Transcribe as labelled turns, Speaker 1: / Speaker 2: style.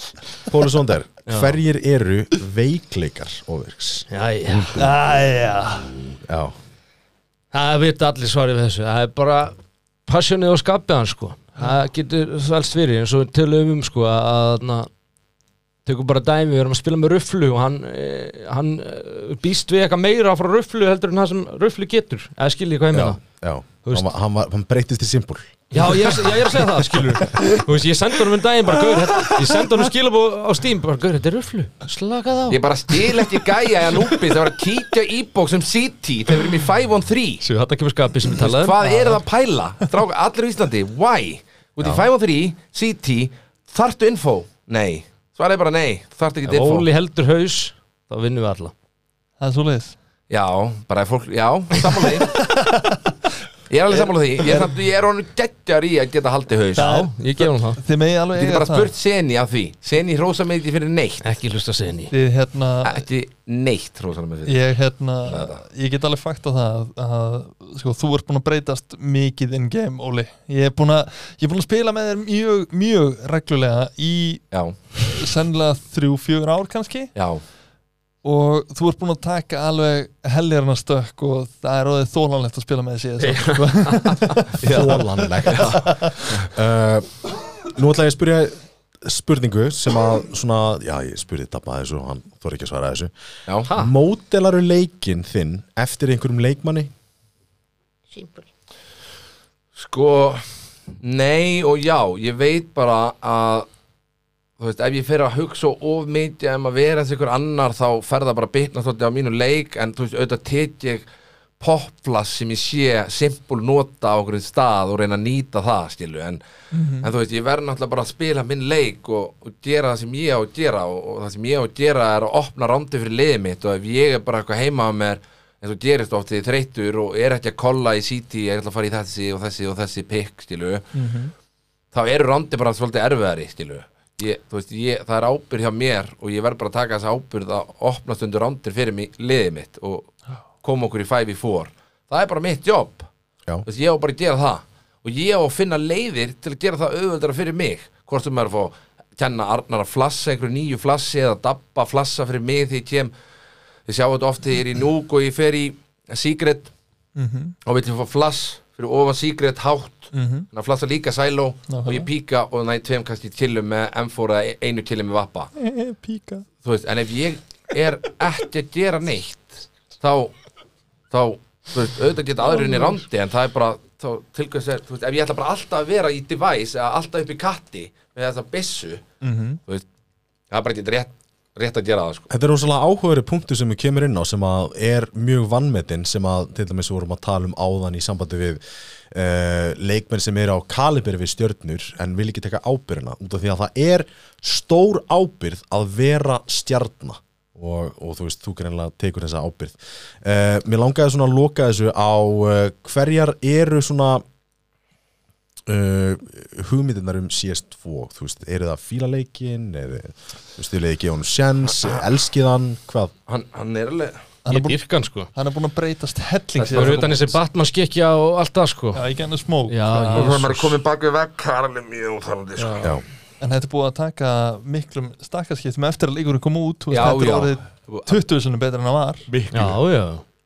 Speaker 1: Póli Sondar
Speaker 2: Já.
Speaker 1: Hverjir eru veikleikar óvirks?
Speaker 2: Jæja.
Speaker 3: Æja
Speaker 1: Já,
Speaker 2: það vita allir svarið við þessu það er bara passionið og skapið hann sko það getur þvælst fyrir eins og tölum um sko að na, tökum bara dæmi, við erum að spila með rufflu og hann, eh, hann eh, býst við eitthvað meira frá rufflu heldur en það sem rufflu getur eða skiljið hvað ég
Speaker 1: já,
Speaker 2: meina
Speaker 1: já.
Speaker 2: Þú veist-
Speaker 1: Hann, var, hann, var, hann breytist í simpul
Speaker 2: Já, ég, er- já, ég er að segja það, skilur Þú veist, ég sendi honum um daginn bara, gaur þetta- Ég sendi honum skilabó á Steam, bara, gaur, þetta er röflu Slakað á
Speaker 4: Ég bara stil ekki gæja að núpi Það var að kíkja í bók sem City Þegar við erum í 5 on 3
Speaker 2: Svo þetta kemur skapið sem um. við talaðum
Speaker 4: Hvað er það að pæla? Strák, allir í Íslandi, why? Út í 5 on 3, City Þarftu info? Nei Svaraði bara nei, þarftu ekki info
Speaker 2: Óli heldur haus, þá vinnum við alla
Speaker 3: Það er svo leiðis
Speaker 4: Já, bara ef fólk, já, sammála því Ég er alveg sammála því Ég er, samt, ég er honum geggjar í að geta haldið haus
Speaker 2: Já, ég gef honum það
Speaker 3: Þið megi alveg
Speaker 4: Ég geti
Speaker 3: eiga
Speaker 4: bara spurt Seni af því Seni hrósa mig ekki fyrir neitt
Speaker 2: Ekki hlusta senni
Speaker 3: Þið hérna
Speaker 4: Ekki neitt hrósa mig fyrir
Speaker 3: Ég hérna Ég get alveg fakt á það að, að sko, Þú ert búin að breytast mikið in game, Óli Ég er búin að, ég er búin að spila með þér mjög, mjög reglulega Í
Speaker 4: Já,
Speaker 3: sennilega þrjú, fjögur ár kannski
Speaker 4: já,
Speaker 3: og þú ert búin að taka alveg heljarna stökk og það er óðið þólanlegt að spila með þessi
Speaker 1: Þólanlegt uh, Nú ætla ég að spyrja spurningu sem að svona, já ég spurði tappa þessu og hann þor ekki að svara þessu
Speaker 4: já
Speaker 2: Ha?
Speaker 1: Mótelaru leikinn þinn eftir einhverjum leikmanni
Speaker 4: Sko, nei og já, ég veit bara að þú veist, ef ég fer að hugsa of mikið um að vera eins og ykkur annar þá fer það bara að bitna svolítið á mínu leik en þú veist, auðvitað tek ég poplas sem ég sé simpul nota á okkur stað og reyna að nýta það skilu, en, en þú veist, ég verð náttúrulega bara að spila minn leik og, og gera það sem ég á að gera og, og það sem ég á að gera er að opna rándi fyrir liðið mitt og ef ég er bara eitthvað heima á mér eins og gerist oft því þreyttur og er ekki að kolla í síti, ég ætla að fara í þessi og þessi og þessi pikk, skilu þá eru rándi bara svolítið erfiðari, skilu ég, þú veist, ég, það er ábyrð hjá mér og ég verð bara að taka þessa ábyrð að opna stundur rándir fyrir mig, liðið mitt og koma okkur í 5v4 það er bara mitt jobb
Speaker 1: Já,
Speaker 4: Þú veist, ég á bara að gera það og ég á að finna leiðir til að gera það auðveldara fyrir mig hvort sem er að fá að kenna Arnar að flassa einhverju nýju flassi eða dabba að flassa fyrir mig þegar ég kem ég sjá þetta oft þegar ég er í núk og ég fer í secret og vil ég fá flass fyrir ofan secret hátt þannig að flassa líka sæló og ég píka og næ tveim kannski killum með M4 eða einu killum með vappa
Speaker 3: eða Píka
Speaker 4: þú veist, en ef ég er ekki að gera neitt þá, þá þú veist, auðvitað geta aðrunni randi en það er bara, þá tilkvæmst er þú veist, ef ég ætla bara alltaf að vera í device eða alltaf upp í katti með þessa byssu þú veist, það er bara ekki rétt, rétt að gera það sko
Speaker 1: Þetta er rosalega áhugaverið punktu sem við kemur inn á sem að er mjög vannmetinn sem að til dæmis við vorum að tala um áðan í sambandi við uh, leikmenn sem eru á kaliberi við stjörnur en vil ekki teka ábyrðina út af því að það er stór ábyrð að vera stjarna og, og þú veist, þú greinlega tekur þessa ábyrð uh, Mér langaði svona að loka þessu á uh, hverjar eru svona uh, hugmyndirnar um CS2 þú veist, eru það fílaleikin eða, þú veist, vilja ekki honum sjens elskið hann, hvað
Speaker 4: hann, hann er alveg
Speaker 3: hann er,
Speaker 2: Ég
Speaker 3: búin,
Speaker 2: dyrkan sko
Speaker 3: hann er búin að breytast helling
Speaker 2: Það
Speaker 3: síðan
Speaker 2: er utan þessi Batman skikja og allt það sko
Speaker 3: Já, ég genið smók
Speaker 2: Já,
Speaker 4: og
Speaker 2: ég
Speaker 4: þegar maður er komin bak við vekk, það er alveg mjög úþálandi sko
Speaker 1: já,
Speaker 3: en þetta er búið að taka miklum stakkarskiptum eftir að leikurinn kom út þú veist,
Speaker 4: Já,
Speaker 3: þetta
Speaker 4: já.
Speaker 3: er orðið 20 sinni betra en það var
Speaker 2: Já, já